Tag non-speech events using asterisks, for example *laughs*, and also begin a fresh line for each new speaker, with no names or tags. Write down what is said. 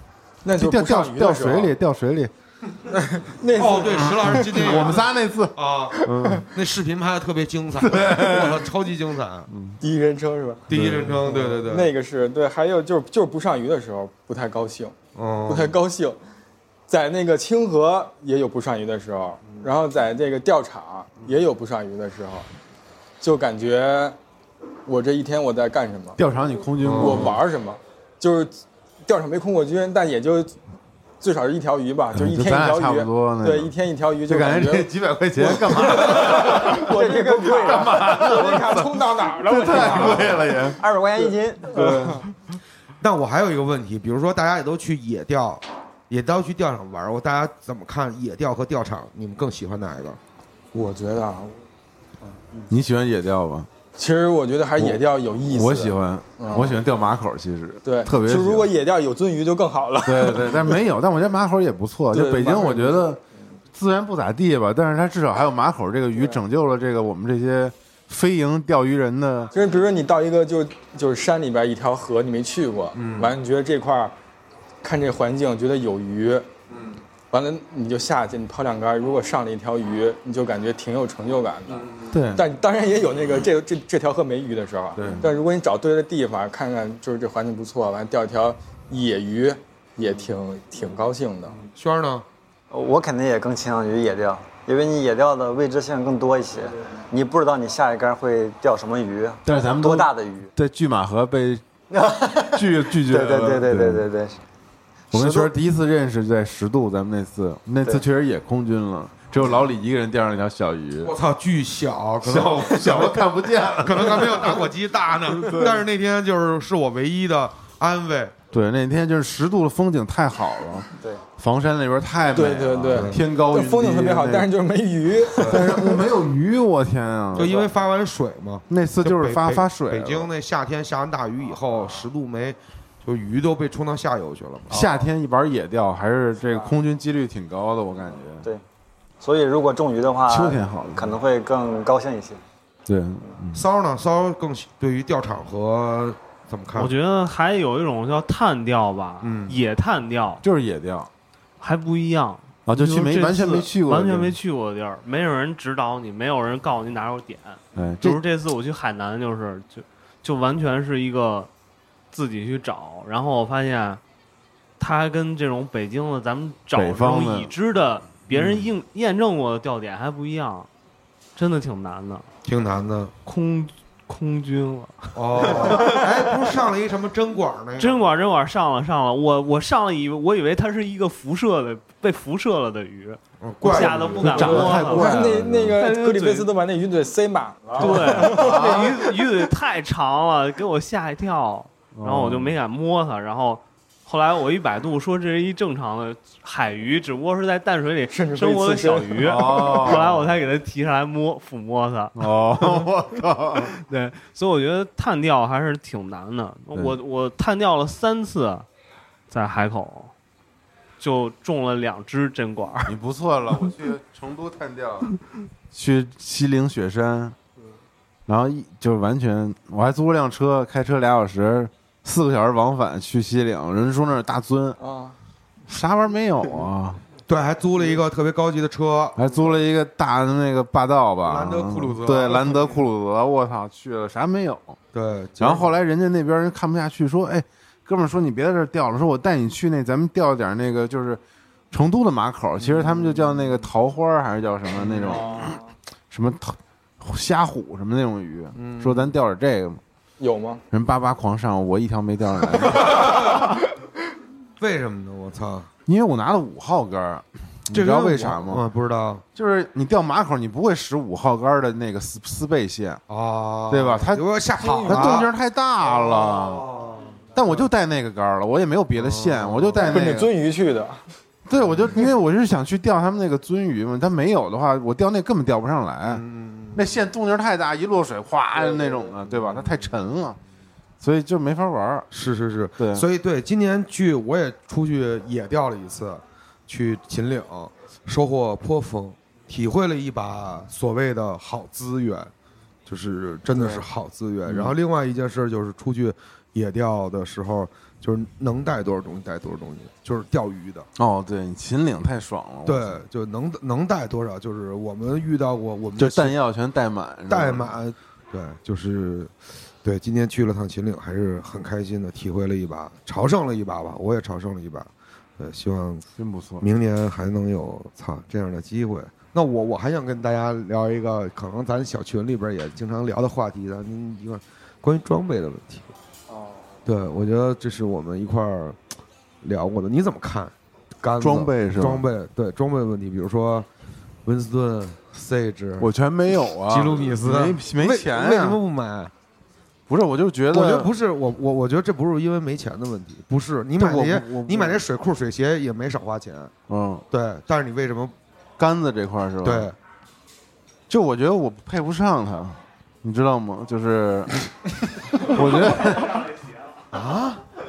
那就
掉
不
掉
上鱼
掉
的时候
水里，掉水里。
那
哦，
次
对，石老师
*laughs*
今天
我们仨那次，
啊，
嗯
那视频拍的特别精彩，我操，超级精彩，
嗯
第一人称是吧？
第一人称，对对对，
那个是对，还有就是就是不上鱼的时候不太高兴，
嗯
不太高兴。在那个清河也有不上鱼的时候，然后在这个钓场也有不上鱼的时候，就感觉我这一天我在干什么，
钓场你空军
我
过吗？
玩什么，就是钓场没空过军，但也就最少是一条鱼吧，就一天一
嗯咱俩
条
差
鱼，
不多那
对，
个
一天一条鱼，
就
就
感
感
觉这 *laughs*
觉
几百块钱干嘛？
我这个卡
*laughs*
干嘛？我这卡充到哪儿了？我这卡
太贵了也。
二百块钱一斤，
但我还有一个问题，比如说大家也都去野钓，也都去钓场玩过。大家怎么看野钓和钓场？你们更喜欢哪一个？
我觉得啊，
*laughs* 你喜欢野钓吧？
其实我觉得还是野钓有意思。嗯
我喜。欢，我喜欢钓马口，其实
对，
特别喜
就
欢。
如果野钓有鳟鱼就更好了。
对对对，但没有，但我觉得马口也不错。就
对
北京，
马口
我觉得资源不咋地吧，但是它至少还有马口这个鱼，
对
拯救了这个我们这些非营钓鱼人的。
就是比如说你到一个就就是山里边一条河你没去过，完了你觉得这块儿看这环境觉得有鱼，完了你就下去你抛两杆儿，如果上了一条鱼，你就感觉挺有成就感的。
对，
但当然也有那个这这这条河没鱼的时候啊，
对
但如果你找对了地方，看看就是这环境不错，完了钓一条野鱼，也挺挺高兴的。
轩儿呢？
我肯定也更倾向于野钓，因为你野钓的未知性更多一些，你不知道你下一竿会钓什么鱼，
但是咱们都
多大的鱼。
在拒马河
*laughs*
被拒拒绝
对
了。
对对对对对对，
我跟
十
轩
渡
儿第一次认识在十渡，咱们那次那次
对
确实也空军了，只有老李一个人钓上一条小鱼，
我操，巨小，可能
小小的看不见了。
可能还没有打火机大呢。 *laughs* 但是那天就是是我唯一的安慰。
对，那天就是十渡的风景太好了，
对，
房山那边太美了，
对对对
天高
就
云低，
风景特别好，
那
但是就是没鱼。
但是我没有鱼，我天啊！
就因为发完水嘛，
那次就是
北
发
北
发水了，
北京那夏天下完大雨以后，十度没，就鱼都被冲到下游去了嘛。
夏天一玩野钓，还是这个空军几率挺高的，我感觉。
所以如果中鱼的话，
秋天好
啊可能会更高兴一些。
对，
骚呢？骚更喜对于钓场和怎么看？
我觉得还有一种叫探钓吧，
嗯
野探钓
就是野钓
还不一样。
啊，就
比
去
如
没
这
完全
次
没去过，
完全没。去过的地儿，没有人指导你，没有人告诉你哪有点。
哎，
就
这
是这次我去海南，就是就就完全是一个自己去找，然后我发现它跟这种北京的咱们找
北
这
方的嗯
种已知的、别人验验证过的钓点还不一样，真的挺难的。
挺难 *laughs* 的
空空军了，
哦。哎，不是上了一什么针管那
哎
个？
针管针管上了上了，我我上了以为我以为它是一个辐射的被辐射了的鱼，
嗯
我
怪
吓
不
得
得
不敢
长得
摸
太
了
我
怪
看那那
但
个
是
格里菲
嘴
斯都把那鱼嘴塞满了。
对，
啊
那鱼鱼嘴太长了，给我吓一跳，
哦
然后我就没敢摸它。然后后来我一百度说这是一正常的海鱼，只不过是在淡水里
甚至
生
被
活的
刺身
小鱼。
哦
*laughs* 后来我才给它提上来摸抚摸它。
哦，我靠，
对，所以我觉得探钓还是挺难的。我我探钓了三次，在海口就中了两只针管
*laughs*
儿。
*laughs* 你不错了，我去成都探钓， *laughs* 嗯去西岭雪山，然后一就是完全，我还租了辆车，开车俩小时，四个小时往返去西岭，人说那是大尊，
啊，
啥玩意儿没有啊？ *laughs*
对，还租了一个特别高级的车，
还租了一个大的那个霸道吧，嗯
兰德酷路泽
对，兰德酷路泽，我操，去了啥没有。
对。结
然
果
后后来人家那边人看不下去，说，哎，哥们儿，说你别在这儿钓了，说我带你去那咱们钓点那个就是成都的马口，其实他们就叫那个桃花儿还是叫什么那种、
哦
什么桃虾虎什么那种鱼，说咱钓点这个嘛。
嗯有吗？
人叭叭狂上，我一条没钓上来， *laughs*
为什么呢？我操，
因为我拿了五号杆儿，你
这
知
个
道
我
为啥吗？
嗯，不知道
就是你钓马口，你不会使五号杆儿的那个丝丝背线，
哦
啊，
对吧它
我要吓跑
它
了，
动静太大了。
哦
但我就带那个杆儿了，我也没有别的线，我就带
奔
那
哦着
个。
鳟鱼去的。
对，我就因为我是想去钓他们那个鳟鱼嘛，它没有的话，我钓那根本钓不上来。那线动静太大，一落水哗那种的，嗯对吧？它太沉了，所以就没法玩儿。
是是是，
对
所以对今年去我也出去野钓了一次，去秦岭，收获颇丰，体会了一把所谓的好资源，就是真的是好资源。然后另外一件事就是出去野钓的时候，就是能带多少东西带多少东西，就是钓鱼的，
哦，对，你秦岭太爽了。我操，
对，就能能带多少，就是我们遇到过我们
就
的
弹药全带满，是吧
代。码，对，就是，对，今天去了趟秦岭，还是很开心的，体会了一把，朝圣了一把吧，我也朝圣了一把，呃，希望
真不错。
明年还能有操这样的机会。那我我还想跟大家聊一个，可能咱小群里边也经常聊的话题，咱们一块儿关于装备的问题。对，我觉得这是我们一块儿聊过的，你怎么看？杆子
装备是吧
装备对装备问题，比如说温斯顿、Sage，
我全没有啊，
吉鲁米斯
没没钱啊
为为什么
呀？
不买？
不是，我就觉得，
我觉得不是我我我觉得这不是因为没钱的问题，不是你买
对我
那些
不我不
你买那水裤水鞋也没少花钱，
嗯，
对，但是你为什么
杆子这块儿是吧？
对，
就我觉得我配不上他，你知道吗？就是我觉得啊，